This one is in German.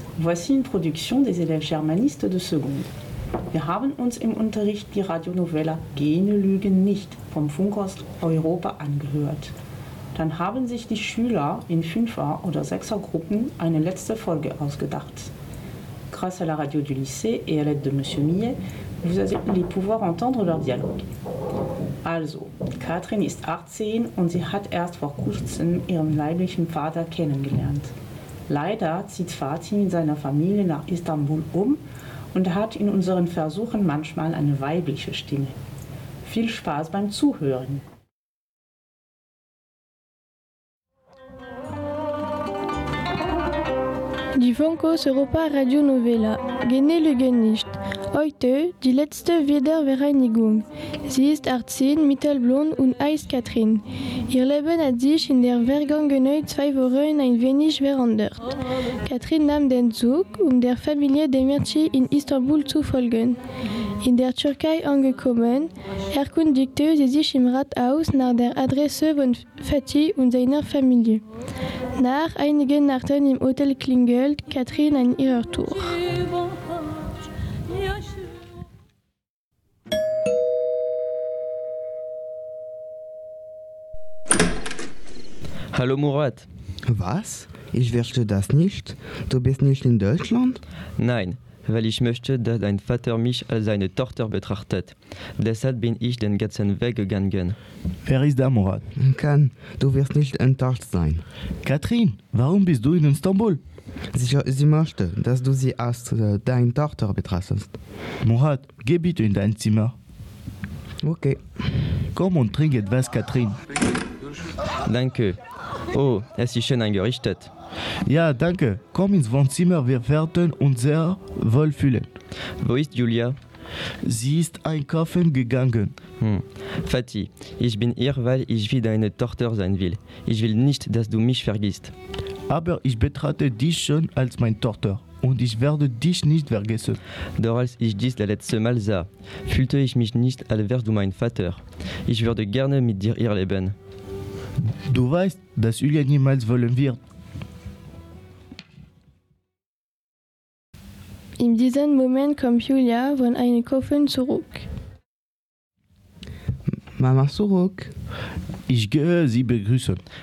voici une production des élèves germanistes de seconde. Wir haben uns im Unterricht die Radionovella Gene lügen nicht vom Funkhaus Europa angehört. Dann haben sich die Schüler in Fünfer- oder Sechsergruppen eine letzte Folge ausgedacht. Grâce à la radio du lycée et à l'aide de Monsieur Millet, vous allez pouvoir entendre leur dialogue. Also, Katrin ist 18 und sie hat erst vor kurzem ihren leiblichen Vater kennengelernt. Leider zieht Fatih mit seiner Familie nach Istanbul um und hat in unseren Versuchen manchmal eine weibliche Stimme. Viel Spaß beim Zuhören! Die Funkos Europa Radio Novella. Gene lügen nicht. Heute die letzte Wiedervereinigung. Sie ist 18, mittelblond und heißt Katrin. Ihr Leben hat sich in der vergangenen zwei Wochen ein wenig verändert. Katrin nahm den Zug, um der Familie Demirci in Istanbul zu folgen. In der Türkei angekommen, erkundigte sie sich im Rathaus nach der Adresse von Fatih und seiner Familie. Nach einigen Nachten im Hotel klingelt Katrin an ihrer Tour. Hallo Murat. Was? Ich verstehe das nicht. Du bist nicht in Deutschland? Nein, weil ich möchte, dass dein Vater mich als seine Tochter betrachtet. Deshalb bin ich den ganzen Weg gegangen. Wer ist da, Murat? Kann, du wirst nicht enttäuscht sein. Katrin, warum bist du in Istanbul? Sie, sie möchte, dass du sie als äh, deine Tochter betrachtest. Murat, geh bitte in dein Zimmer. Okay. Komm und trink etwas, Katrin. Danke. Oh, es ist schön eingerichtet. Ja, danke. Komm ins Wohnzimmer, wir werden uns sehr wohl fühlen. Wo ist Julia? Sie ist einkaufen gegangen. Hm. Fatih, ich bin hier, weil ich wie deine Tochter sein will. Ich will nicht, dass du mich vergisst. Aber ich betrachte dich schon als meine Tochter. Und ich werde dich nicht vergessen. Doch als ich dies das letzte Mal sah, fühlte ich mich nicht, als wärst du mein Vater. Ich würde gerne mit dir hier leben. Du weißt, dass Julia niemals wollen wird. In diesem Moment kommt Julia von einem Koffen zurück. Mama zurück. Ich gehe sie begrüßen.